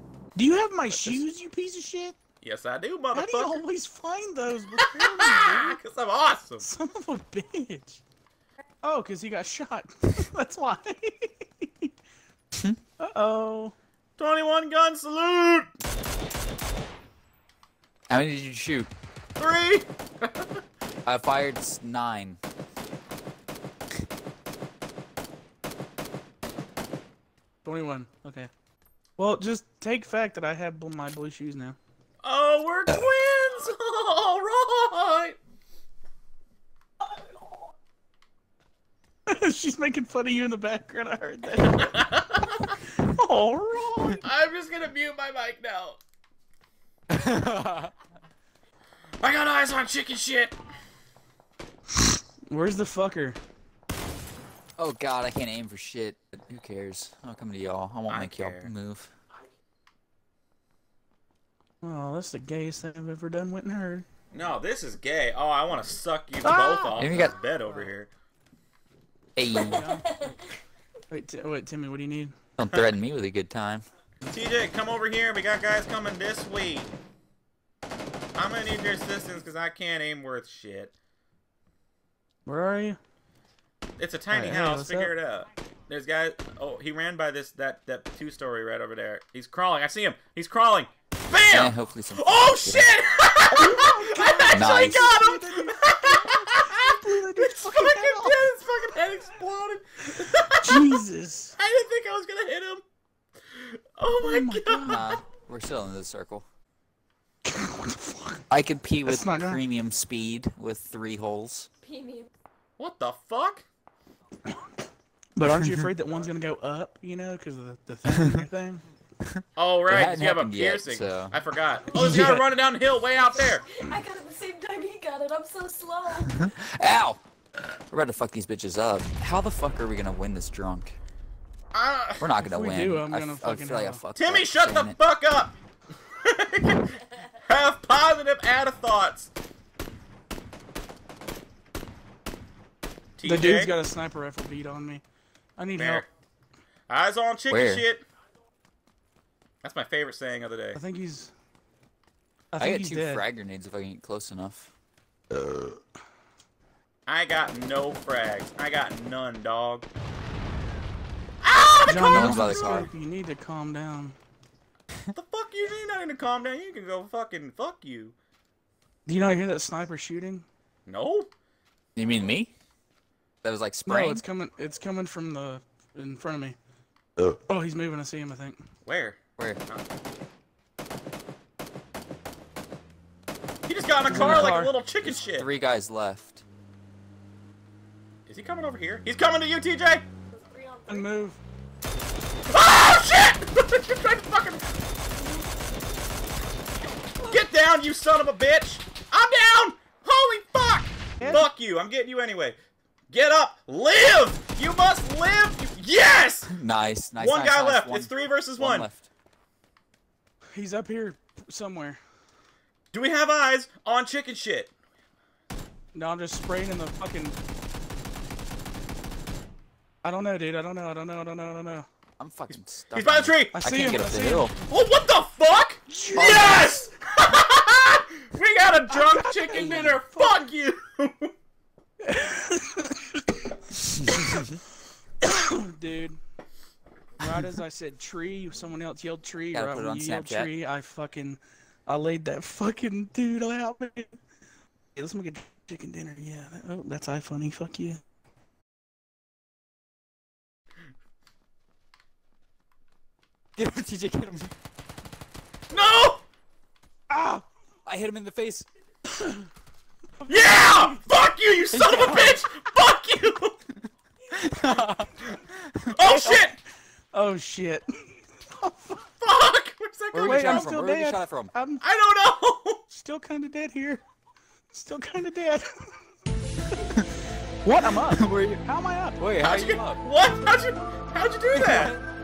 Do you have my shoes, you piece of shit? Yes, I do, motherfucker. How do you motherfucker. always find those before me, dude? Because I'm awesome. Son of a bitch. Oh, because he got shot. That's why. uh oh. 21 gun salute. How many did you shoot? Three. I fired nine. Twenty-one. Okay. Well, just take fact that I have my blue shoes now. Oh, we're twins. All right. She's making fun of you in the background. I heard that. All right. I'm just gonna mute my mic now. I got eyes on chicken shit. Where's the fucker? Oh god, I can't aim for shit. Who cares? I'll come to y'all. I won't I make y'all move. Oh, that's the gayest thing I've ever done. Went and heard. No, this is gay. Oh, I want to suck you Ah! both off And we this got- bed over here. Hey, Wait, t- wait, Timmy, what do you need? don't threaten me with a good time. TJ, come over here. We got guys coming this week. I'm gonna need your assistance because I can't aim worth shit. Where are you? It's a tiny Alright, hey, house. what's Figure it out. There's guys. Oh, he ran by this that that two story right over there. He's crawling. I see him. He's crawling. And Bam! hopefully some. Oh shit! I actually Nice. got him. Blew that His fucking fucking, head yeah, his fucking head exploded. Jesus. I didn't think I was gonna hit him. Oh my, Oh my god. Nah, we're still in the circle. what the fuck? I compete That's with not gonna- premium speed with three holes. P-memes. What the fuck? But aren't you afraid that one's gonna go up? You know, because of the, the thing. thing? Oh right, you have a happened yet, piercing. so- I forgot. Oh, there's a guy Yeah. running downhill way out there. I got it the same time he got it. I'm so slow. Ow! We're about to fuck these bitches up. How the fuck are we gonna win this drunk? Uh, We're not gonna we win. do, I'm I gonna f- I fucking feel like I have fucked Timmy, up shut the it. fuck up. have positive add thoughts. TJ, The dude's got a sniper rifle beat on me. I need help. Eyes on chicken Where? shit. That's my favorite saying of the day. I think he's. I I think get he's two dead. frag grenades if I can get close enough. Uh. I got no frags. I got none, dog. Ah, the John, car! One's by the you car. need to- You need to calm down. The fuck you need nothing to calm down. You can go fucking fuck you. Do you not hear that sniper shooting? No. You mean me? That was like No, spraying. it's coming. It's coming from the in front of me. Oh, he's moving. I see him. I think. Where? Where? He just got in a He's in car like a little chicken shit. Three guys left. Is he coming over here? He's coming to you, TJ. There's three on And move. Oh shit! You're trying to fucking get down, you son of a bitch! I'm down. Holy fuck! Yeah. Fuck you. I'm getting you anyway. Get up. Live. You must live. You- Yes. Nice, nice. one nice, guy nice. left. One- It's three versus one one. left. He's up here somewhere. Do we have eyes on chicken shit? No, I'm just spraying in the fucking. I don't know, dude. I don't know. I don't know. I don't know. I don't know. I'm fucking stuck. He's by the tree. I I see can't him. get I up the see hill. him. Oh, what the fuck? Yes! we got a drunk got chicken dinner. Fuck you. dude. Right as I said tree, someone else yelled tree. Gotta right when on you yelled tree, I fucking, I laid that fucking dude out, man. Hey, let's make a chicken dinner. Yeah. that- Oh, that's iFunny. Fuck you. Get him, TJ, get him. no! Ah! I hit him in the face. Yeah! Fuck you, you son of a bitch! Fuck you! Oh shit! Oh shit. Oh, Fuck! Where's that Where are you Wait, I'm shot from? from? still Where dead. shot from? I'm I don't know! still kind of dead here. Still kind of dead. what? I'm up. Where are you? How am I up? Wait, how How'd are you you get, up? what? How'd you, how'd you do that?